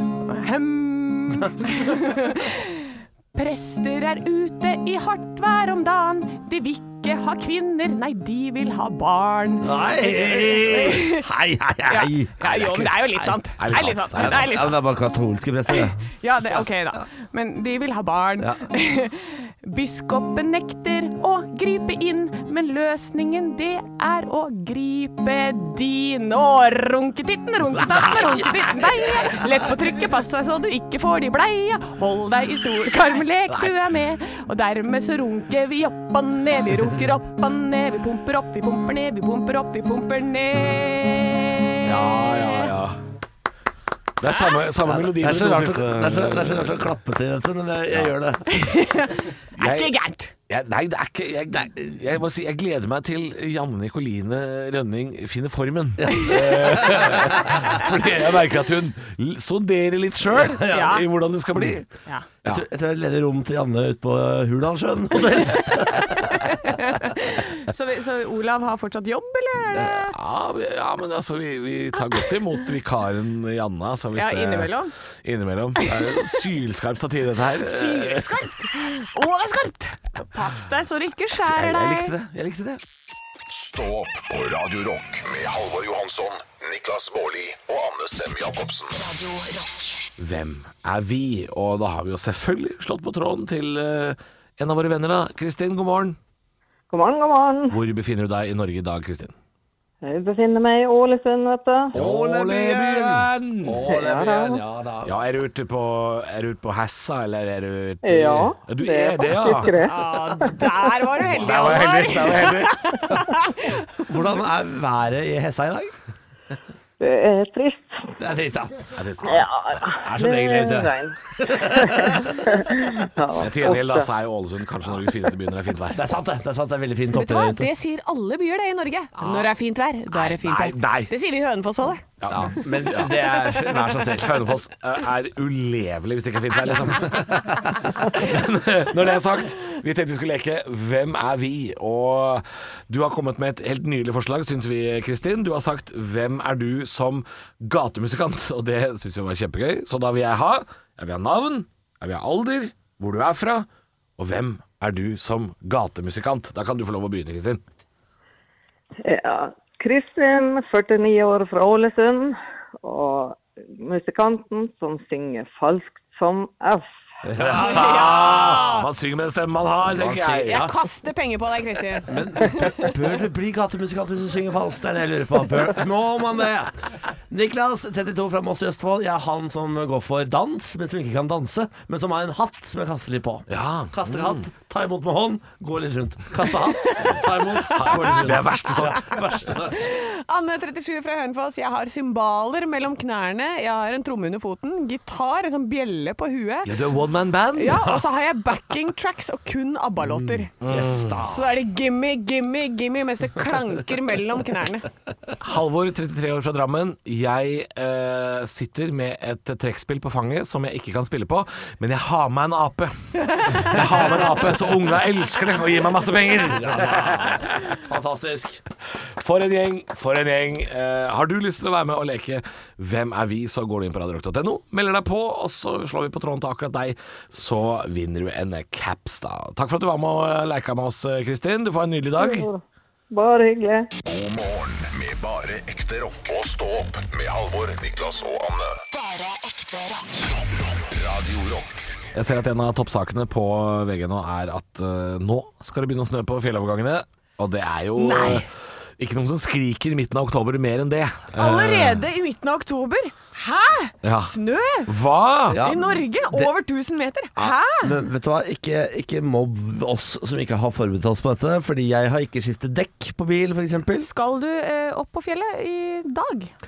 Hem. Prester er ute i hardt vær om dagen. De vil ikke ha kvinner, nei, de vil ha barn. Nei! Hei, hei, Ja, hei! ja jo, men det er jo litt sant. er Det er litt sant. Det er litt Ja, men det er bare katolske presser. det. Ja, det, ok da. Men de vil ha barn. Ja. Biskopen nekter å gripe inn, men løsningen det er å gripe din. Og runketitten, runketatten, runketitten deg. Lett på trykket, pass deg så du ikke får de bleia. Hold deg i stol, karmelek, du er med. Og dermed så runker vi opp og ned, vi runker opp og ned. Vi pumper opp, vi pumper ned, vi pumper opp, vi pumper ned. Ja, ja, ja. Det er samme, samme melodi. Det er så rart å- med de to siste- det er så- det er så rart å klappe til dette, men jeg, jeg gjør det. Det er ikke gærent. Jeg, nei, det er ikke jeg, nei, jeg må si jeg gleder meg til Janne Nicoline Rønning finner formen. Eh, Fordi jeg merker at hun l- sonderer litt sjøl Ja. i hvordan det skal bli. Ja. Jeg tror- Jeg tror jeg leder rom til Janne ute på eh, Hurdalssjøen. Så, vi- så Olav har fortsatt jobb, eller? er det- Ja, vi- ja men altså, vi, vi tar godt imot vikaren Janne. Altså, hvis Ja, det- innimellom. Innimellom. Det er jo sylskarp satire, dette her. Sylskarpt! Å, det er skarpt! Pass deg så du ikke Jeg, skjærer jeg deg. likte det. Jeg likte det. Stå opp på Radio Rock med Halvor Johansson, Niklas Baarli og Anne Sem Jacobsen. Radio Rock. Hvem er vi? Og da har vi jo selvfølgelig slått på tråden til eh, en av våre venner, da. Kristin, god morgen. God morgen, god morgen. Hvor befinner du deg i Norge i dag, Kristin? Jeg befinner meg i Ålesund, vet du. Ålebyen! Ja da. Ja da. Ja, er du ute på, er du ute på Hessa, eller er du ute Ja, Ja, du det er faktisk det. Ja, Ah, der var du heldig, Der var jeg heldig. Halvor. Der var jeg heldig. Hvordan er været i Hessa i dag? Det er trist. Det er trist, da. Ja, Det er som regel det, vet du. regn. ja, Til gjengjeld da, så er jo Ålesund kanskje Norges fineste by når det er fint vær. Det er sant, det. det, er sant, det er veldig fint Vet du hva, oppe. det sier alle byer det i Norge. Når det er fint vær, da er det fint Nei, nei. vær. Det sier vi i Hønefoss òg, det. Ja, men det er vær så snill. Hønefoss eh, er ulevelig hvis det ikke er fint vær, liksom. Men eh, når det er sagt, vi tenkte vi skulle leke Hvem er vi? Og du har kommet med et helt nydelig forslag, syns vi, Kristin. Du har sagt Hvem er du som gatemusikant? Og det syns vi var kjempegøy. Så da vil jeg ha Jeg vil ha navn, jeg vil ha alder, hvor du er fra, og hvem er du som gatemusikant? Da kan du få lov å begynne, Kristin. ja. Kristin, 49 år fra Ålesund, og musikanten som synger falskt som F. Man synger med den stemmen man har, tenker jeg. Jeg kaster penger på deg, Kristin. Bør det bli gatemusikanter som synger falskt? Det er det jeg lurer på. Bør, må man det? Niklas, 32 fra Moss i Østfold. Jeg er han som går for dans, men som ikke kan danse. Men som har en hatt som jeg kaster litt på. Ja. Kaster hatt, ta imot med hånd, gå litt rundt. Kaste hatt, ta imot, gå litt rundt. Det er verste sort. Verste sort. Anne 37 fra Hønefoss. Jeg har cymbaler mellom knærne. Jeg har en tromme under foten. Gitar, en sånn bjelle på huet. Ja, du er one man band. Ja, og så har jeg backing tracks og kun ABBA-låter. Mm. Yes, da. så er det gimme, gimme, gimme mens det klanker mellom knærne. Halvor, 33 år fra Drammen. Jeg eh, sitter med et trekkspill på fanget som jeg ikke kan spille på, men jeg har med en ape. Jeg har med en ape, så unga elsker det og gir meg masse penger. Fantastisk. For en gjeng, for en gjeng. Eh, har du lyst til å være med og leke Hvem er vi?, så går du inn på radiorock.no, melder deg på, og så slår vi på tråden til akkurat deg. Så vinner du en caps, da. Takk for at du var med og leika med oss, eh, Kristin. Du får en nydelig dag. Bare hyggelig. God morgen med bare ekte rock. Og stå opp med Halvor, Niklas og Anne. Bare ekte rock. Radio Rock. Jeg ser at en av toppsakene på VG nå er at eh, nå skal det begynne å snø på fjellovergangene. Og det er jo Nei. eh, ikke noen som skriker i midten av oktober mer enn det. Eh, Allerede i midten av oktober. Hæ? Ja. Snø? Hva? Ja. I Norge? Over 1000 meter? Hæ? Men vet du hva, ikke, ikke mobb oss som ikke har forberedt oss på dette, fordi jeg har ikke skiftet dekk på bil, f.eks. Skal du eh, opp på fjellet i dag?